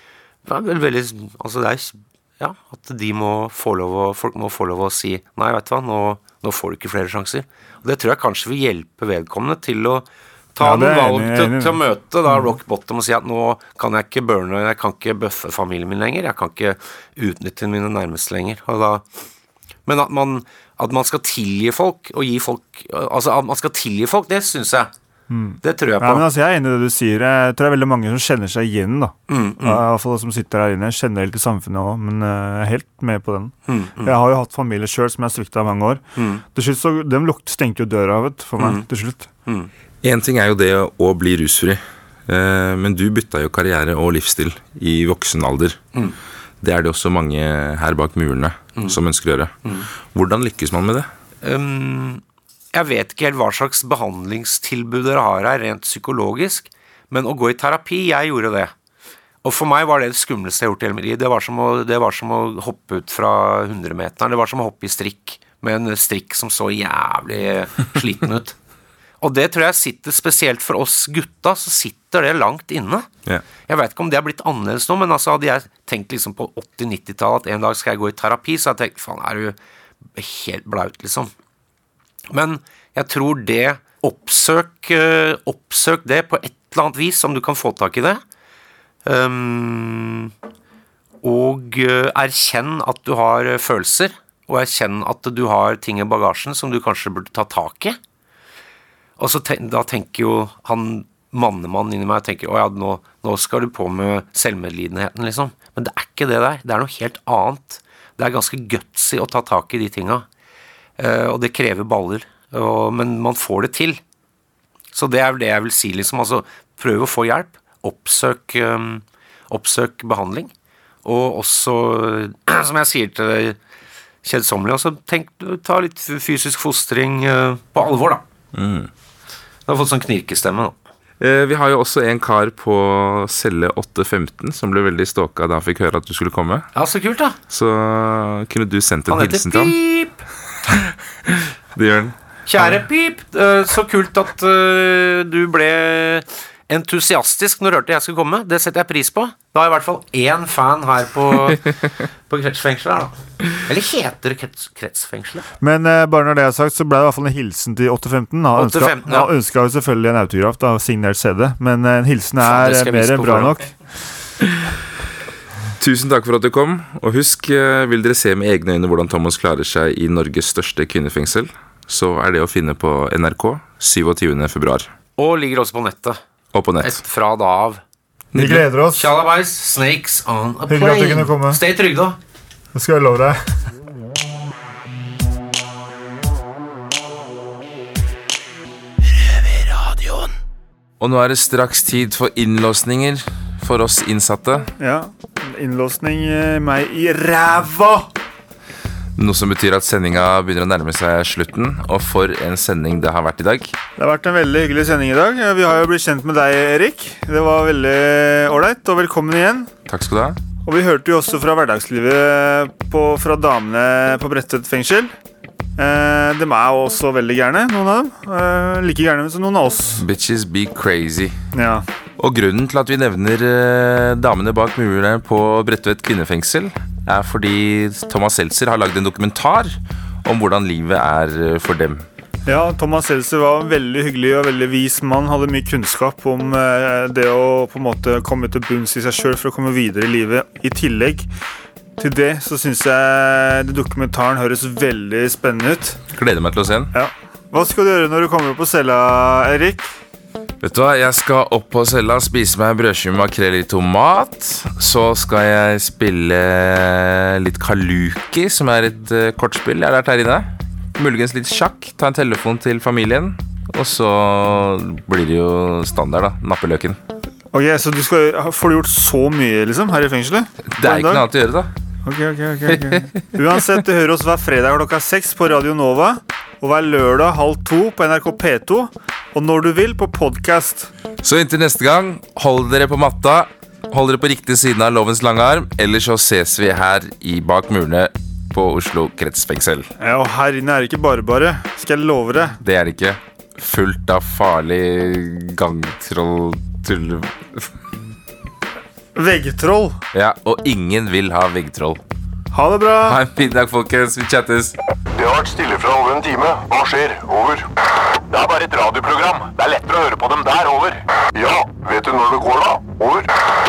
det er veldig Altså, det er ja, at de må få lov å, folk må få lov å si nei, vet du hva, nå, nå får du ikke flere sjanser. Og det tror jeg kanskje vil hjelpe vedkommende til å ta Ja, noen valg Mm. til, til å møte da rock bottom og si at nå kan jeg ikke burne, jeg kan ikke bøffe familien min lenger, jeg kan ikke utnytte mine nærmeste lenger. Da, men at man, at man skal tilgi folk, og gi folk Altså at man skal tilgi folk, det syns jeg. Det tror jeg Ja, på. men altså, Jeg er enig i det du sier. Jeg tror det er veldig mange som kjenner seg igjen. da Mm, mm. I hvert fall som sitter her inne. Kjenner helt i samfunnet òg, men eh, jeg er helt med på den. Jeg har jo hatt familie sjøl som jeg har svikta i mange år. Til slutt så, De lukt, stengte jo døra vet, for meg. til slutt Én ting er jo det å bli rusfri, eh, men du bytta jo karriere og livsstil i voksen alder. Det er det også mange her bak murene som ønsker å gjøre. Hvordan lykkes man med det? Um, jeg vet ikke helt hva slags behandlingstilbud dere har her, rent psykologisk, men å gå i terapi, jeg gjorde det. Og for meg var det det skumleste jeg har gjort i hele mitt liv. Det var som å, det var som å hoppe ut fra 100-meteren. Det var som å hoppe i strikk, med en strikk som så jævlig sliten ut. Og det tror jeg sitter spesielt for oss gutta, så sitter det langt inne. Yeah. Jeg vet ikke om det har blitt annerledes nå, men altså hadde jeg tenkt liksom på 80-90-tallet at en dag skal jeg gå i terapi, så hadde jeg tenkt faen, er du helt blaut, liksom. Men jeg tror det Oppsøk, eh, oppsøk det på et eller annet vis, om du kan få tak i det. Um, og eh, erkjenn at du har eh, følelser, og erkjenn at du har ting i bagasjen som du kanskje burde ta tak i. Og så ten, da tenker jo han mannemannen inni meg tenker, å ja, nå, nå skal du på med selvmedlidenheten, liksom. Men det er ikke det der. Det er noe helt annet. Det er ganske gutsy å ta tak i de tinga. Eh, og det krever baller. Og, men man får det til. Så det er vel det jeg vil si, liksom. Altså, prøv å få hjelp. Oppsøk, eh, oppsøk behandling. Og også, som jeg sier til kjedsommelig, også tenk, ta litt fysisk fostring eh, på alvor, da. Du har fått sånn knirkestemme nå. Eh, Vi har jo også en kar på celle 815 som ble veldig stalka da han fikk høre at du skulle komme. Ja, så kult, da. Så kunne du sendt en hilsen til ham. Han heter Pip. Det gjør den. Kjære Pip, eh, så kult at eh, du ble entusiastisk når du hørte jeg skulle komme. Det setter jeg pris på. Da har jeg i hvert fall én fan her på, på kretsfengselet. da. Eller heter det krets, kretsfengselet? Men eh, bare når det er sagt, så ble det i hvert fall en hilsen til 815. Han ønska, 815, ja. ønska jo selvfølgelig en autograf, da, signert CD, men eh, en hilsen er mer enn bra nok. Tusen takk for at du kom. Og husk, eh, vil dere se med egne øyne hvordan Thomas klarer seg i Norges største kvinnefengsel, så er det å finne på NRK 27. februar. Og ligger også på nettet. Og på nett. Et fra da av. Vi gleder oss. Tjalabais, snakes on a Hyggelig at du kunne plane. komme. Stay trygg, da. Det skal jeg love deg. Og nå er det straks tid for innlåsninger for oss innsatte. Ja. Innlåsning eh, meg i ræva! Noe som betyr at sendinga begynner å nærme seg slutten. Og for en sending det har vært i dag. Det har vært en veldig hyggelig sending i dag. Vi har jo blitt kjent med deg, Erik. Det var veldig ålreit, og velkommen igjen. Takk skal du ha. Og vi hørte jo også fra hverdagslivet på, fra damene på Bredtvet fengsel. Eh, dem er også veldig gærne, noen av dem. Eh, like gærne som noen av oss. Bitches be crazy. Ja. Og grunnen til at vi nevner eh, damene bak murene på Bredtvet kvinnefengsel, er fordi Thomas Seltzer har lagd en dokumentar om hvordan livet er eh, for dem. Ja, Thomas Seltzer var en veldig hyggelig og veldig vis mann. Hadde mye kunnskap om eh, det å på en måte komme til bunns i seg sjøl for å komme videre i livet. I tillegg til det så syns jeg dokumentaren høres veldig spennende ut. Gleder meg til å se den. Ja. Hva skal du gjøre når du kommer opp på cella, Erik? Vet du hva, Jeg skal opp på cella, spise meg brødskive med makrell i tomat. Så skal jeg spille litt kaluki, som er et eh, kortspill jeg har lært her inne. Muligens litt sjakk. Ta en telefon til familien. Og så blir det jo standard, da. Nappeløken. Ok, Så du skal, får du gjort så mye liksom her i fengselet? Det er ikke noe annet å gjøre, da. Ok, ok, ok, ok. Uansett, du hører oss hver fredag klokka seks på Radio Nova. Og hver lørdag halv to på NRK P2. Og når du vil på podkast. Så inntil neste gang, hold dere på matta. Hold dere på riktig siden av lovens lange arm, ellers så ses vi her i bak murene på Oslo kretsfengsel. Ja, og her inne er det ikke bare bare. Skal jeg love det. Det er det ikke. Fullt av farlig gangtroll-tull... Veggtroll. Ja, og ingen vil ha veggtroll. Ha det bra. Ha en fin dag, folkens. Vi chattes. Det har vært stille fra over en time. Hva skjer? Over. Det er bare et radioprogram. Det er lettere å høre på dem der. Over. Ja, vet du når det går, da? Over.